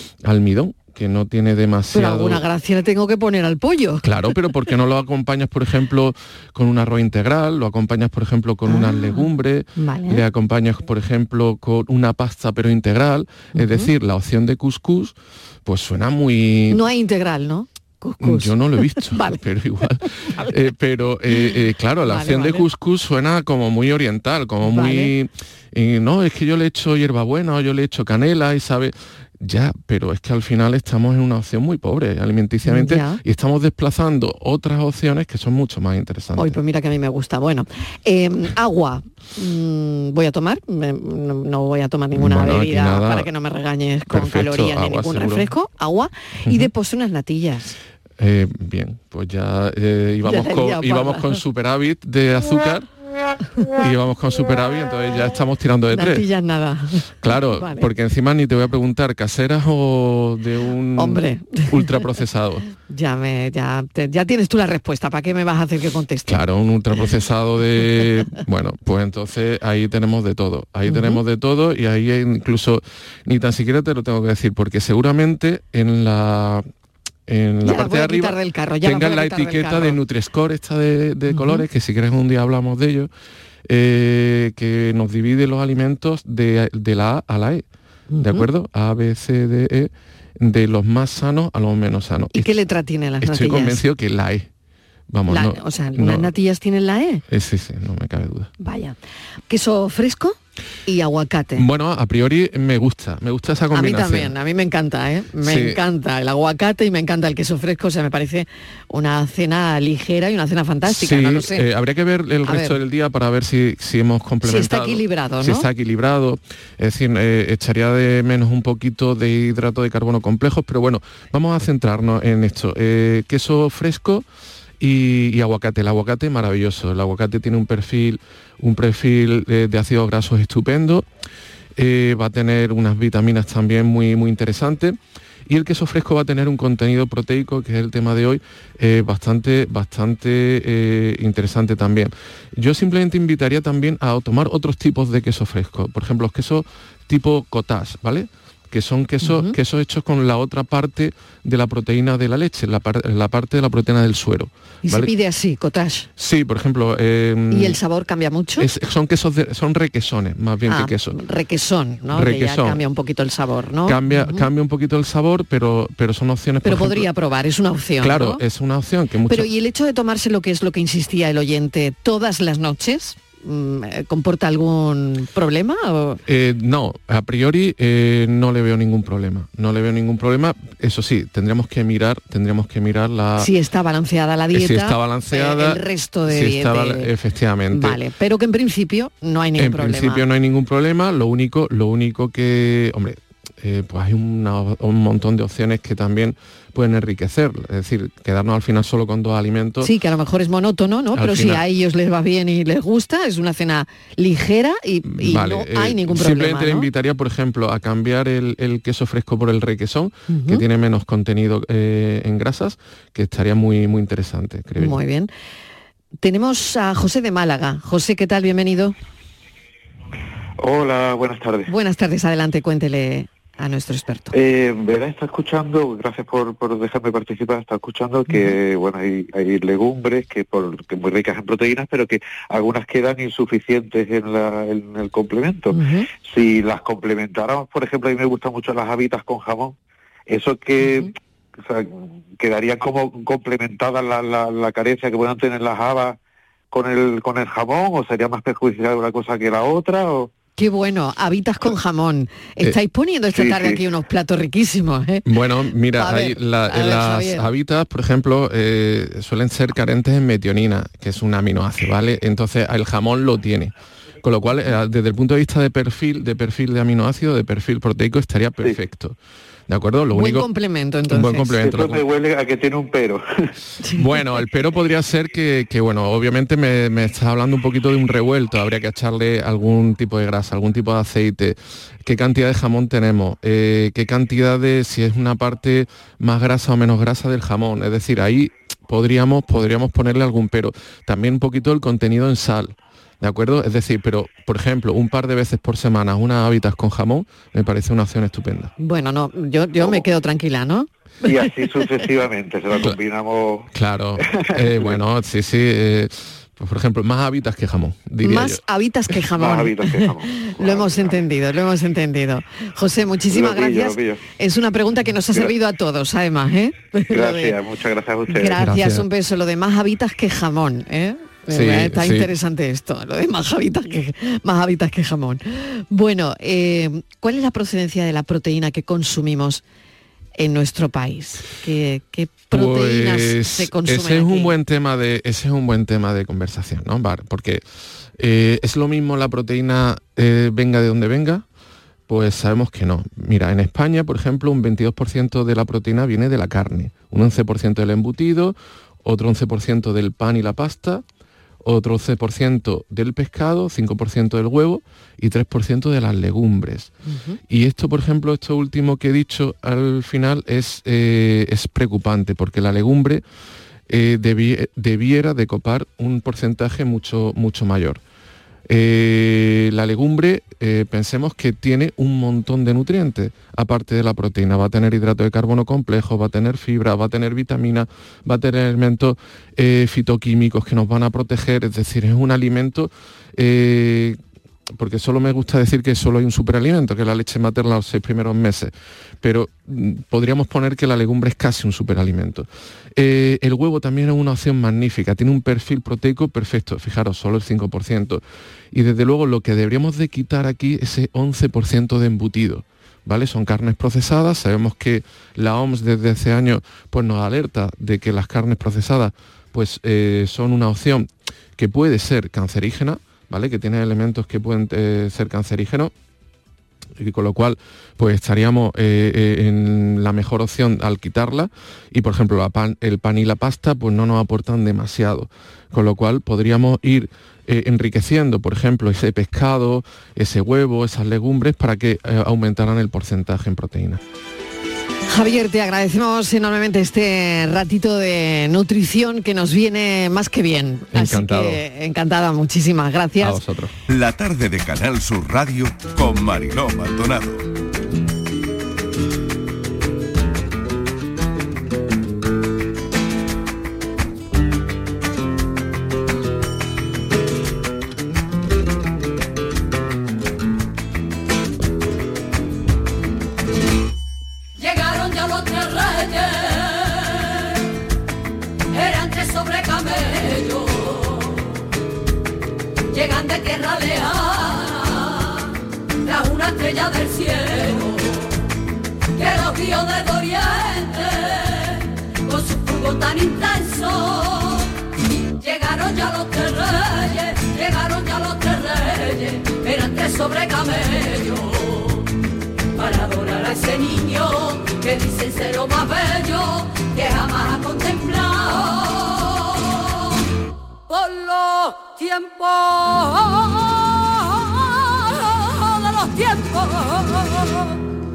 almidón, que no tiene Pero demasiado... alguna gracia le tengo que poner al pollo. Claro, pero ¿por qué no lo acompañas, por ejemplo, con un arroz integral? Lo acompañas, por ejemplo, con unas legumbres, Ah, vale. le acompañas, por ejemplo, con una pasta pero integral. Es decir, la opción de couscous, pues suena muy... No hay integral, ¿no? Cuscús. Yo no lo he visto, Vale. pero igual. Eh, pero eh, eh, claro, la Vale, opción de couscous suena como muy oriental, como muy... no, es que yo le echo hierbabuena o yo le echo canela y sabe... Ya, pero es que al final estamos en una opción muy pobre alimenticiamente Ya. y estamos desplazando otras opciones que son mucho más interesantes. Hoy, pues mira que a mí me gusta. Bueno, eh, agua. mm, voy a tomar, no, no voy a tomar ninguna Bueno, bebida nada. para que no me regañes con Perfecto, calorías ni ningún seguro. refresco, agua y de postre unas natillas. Eh, bien, pues ya eh, íbamos, Ya con, íbamos con superávit de azúcar íbamos con superávit, entonces ya estamos tirando de tres. Nada. Claro, Vale. porque encima ni te voy a preguntar, ¿caseras o de un Hombre. ultraprocesado? Ya me, ya, te- ya tienes tú la respuesta. ¿Para qué me vas a hacer que conteste? Claro, un ultraprocesado de... Bueno, pues entonces ahí tenemos de todo. Ahí tenemos de todo y ahí incluso ni tan siquiera te lo tengo que decir, porque seguramente en la... En la Ya, parte de arriba del carro, ya tengan la etiqueta de Nutri-Score esta de, de colores, que si quieres un día hablamos de ello, eh, que nos divide los alimentos de, de la A a la E. ¿De acuerdo? A, B, C, D, E, de los más sanos a los menos sanos. ¿Y qué letra tienen las Estoy natillas? convencido que la E. Vamos, La- no, o sea, no, las natillas tienen la E. eh, sí, sí, no me cabe duda. Vaya. Queso fresco y aguacate. Bueno, a priori me gusta, me gusta esa A mí combinación. también, a mí me encanta, ¿eh? Me Sí. encanta el aguacate y me encanta el queso fresco, o sea, me parece una cena ligera y una cena fantástica, Sí, no lo sé. eh, habría que ver el A resto ver. del día para ver si, si hemos complementado. equilibrado, Si está equilibrado. Es decir, eh, echaría de menos un poquito de hidrato de carbono complejos, pero bueno, vamos a centrarnos en esto. Eh, queso fresco y, aguacate. El aguacate maravilloso. El aguacate tiene un perfil, un perfil eh, de ácidos grasos estupendo. Eh, va a tener unas vitaminas también muy, muy interesantes. Y el queso fresco va a tener un contenido proteico, que es el tema de hoy, eh, bastante, bastante eh, interesante también. Yo simplemente invitaría también a tomar otros tipos de queso fresco. Por ejemplo, los quesos tipo cottage, ¿vale? Que son quesos, quesos hechos con la otra parte de la proteína de la leche, la, par- la parte de la proteína del suero. y se pide así, cottage. Sí, por ejemplo... eh, ¿Y el sabor cambia mucho? es- son quesos, de- son requesones, más bien Ah, que queso. Requesón, ¿no? Que ya Requesón. cambia un poquito el sabor, ¿no? Cambia, cambia un poquito el sabor, pero, pero son opciones... por Pero ejemplo- podría probar, es una opción. Claro, ¿no? es una opción que. Pero ¿y el hecho de tomarse lo que es lo que insistía el oyente todas las noches? Mm, eh, ¿Comporta algún problema? o- Eh, no, a priori eh, no le veo ningún problema. No le veo ningún problema. Eso sí, tendríamos que mirar, tendríamos que mirar la. si está balanceada la dieta, si está balanceada. el resto de si está dieta. efectivamente. Vale, pero que en principio no hay ningún en problema. principio no hay ningún problema. Lo único, lo único que, hombre, eh, pues hay una- un montón de opciones que también pueden enriquecer. Es decir, quedarnos al final solo con dos alimentos. Sí, que a lo mejor es monótono, ¿no? Pero si a ellos les va bien y les gusta, es una cena ligera y, y Vale, no eh, hay ningún Simplemente problema. le ¿no? invitaría, por ejemplo, a cambiar el, el queso fresco por el requesón, Ujú. que tiene menos contenido eh, en grasas, que estaría muy, muy interesante, creo yo. Muy bien. Tenemos a José de Málaga. José, ¿qué tal? Bienvenido. Hola, buenas tardes. Buenas tardes, adelante, cuéntele a nuestro experto. Eh, Verá, está escuchando, gracias por, por dejarme participar, está escuchando que, bueno, hay, hay legumbres que, por, que muy ricas en proteínas, pero que algunas quedan insuficientes en, la, en el complemento. Si las complementáramos, por ejemplo, a mí me gustan mucho las habitas con jamón, eso que o sea, quedaría como complementada la, la, la carencia que puedan tener las habas con el, con el jamón, o sería más perjudicial una cosa que la otra, o... Qué bueno, habitas con jamón. Estáis poniendo esta sí, tarde sí. aquí unos platos riquísimos, ¿eh? Bueno, mira, hay la- ver, las Javier. habitas, por ejemplo, eh, suelen ser carentes en metionina, que es un aminoácido, ¿vale? Entonces el jamón lo tiene. Con lo cual, eh, desde el punto de vista de perfil, de perfil de aminoácido, de perfil proteico, estaría perfecto. ¿De acuerdo? Lo Buen único. complemento, un entonces. buen complemento. Eso me huele a que tiene un pero. Bueno, el pero podría ser que, que, bueno, obviamente me, me estás hablando un poquito de un revuelto, habría que echarle algún tipo de grasa, algún tipo de aceite, qué cantidad de jamón tenemos, Eh, qué cantidad de, si es una parte más grasa o menos grasa del jamón, es decir, ahí podríamos, podríamos ponerle algún pero. También un poquito el contenido en sal. ¿De acuerdo? Es decir, pero, por ejemplo, un par de veces por semana unas hábitats con jamón me parece una opción estupenda. Bueno, no, yo, yo me quedo tranquila, ¿no? Y así sucesivamente, se lo combinamos. Claro, eh, bueno, sí, sí. eh, pues, por ejemplo, más hábitats que jamón, diría Más yo. hábitats que jamón. Más hábitats que jamón. lo hemos entendido, lo hemos entendido. José, muchísimas pillo, gracias. Es una pregunta que nos ha servido a todos, además, ¿eh? De- Gracias, muchas gracias a ustedes. Gracias, Gracias. un beso. Lo de más hábitats que jamón, ¿eh? Sí, Está sí. interesante esto, lo de más hábitats que, más hábitats que jamón. Bueno, eh, ¿cuál es la procedencia de la proteína que consumimos en nuestro país? ¿Qué, qué proteínas Pues, se consumen ese es un buen tema de ese es un buen tema de conversación, ¿no? Bar? Porque eh, es lo mismo la proteína eh, venga de donde venga. Pues sabemos que no. Mira, en España, por ejemplo, un 22% de la proteína viene de la carne, un 11% del embutido, otro 11% del pan y la pasta, otro 11% del pescado, 5% del huevo y 3% de las legumbres. Y esto, por ejemplo, esto último que he dicho al final es, eh, es preocupante porque la legumbre eh, debi- debiera de copar un porcentaje mucho, mucho mayor. Eh, la legumbre, eh, pensemos que tiene un montón de nutrientes, aparte de la proteína. Va a tener hidrato de carbono complejo, va a tener fibra, va a tener vitamina, va a tener elementos eh, fitoquímicos que nos van a proteger. Es decir, es un alimento porque solo me gusta decir que solo hay un superalimento, que es la leche materna los seis primeros meses, pero mm, podríamos poner que la legumbre es casi un superalimento. Eh, el huevo también es una opción magnífica, tiene un perfil proteico perfecto, fijaros, solo el 5%. Y desde luego lo que deberíamos de quitar aquí es ese 11% de embutido. ¿Vale? Son carnes procesadas, sabemos que la OMS desde hace años pues, nos alerta de que las carnes procesadas pues, eh, son una opción que puede ser cancerígena, ¿vale? Que tiene elementos que pueden eh, ser cancerígenos y con lo cual pues estaríamos eh, eh, en la mejor opción al quitarla. Y por ejemplo el pan y la pasta pues no nos aportan demasiado. Con lo cual podríamos ir enriqueciendo por ejemplo ese pescado ese huevo esas legumbres para que aumentaran el porcentaje en proteína Javier, te agradecemos enormemente este ratito de nutrición que nos viene más que bien. Encantado. Así que encantada, muchísimas a gracias. vosotros La tarde de Canal Sur Radio con Mariló Maldonado. Tan intenso. Llegaron ya los tres reyes, llegaron ya los tres reyes, eran tres sobre camello para adorar a ese niño que dicen ser lo más bello que jamás ha contemplado por los tiempos de los tiempos.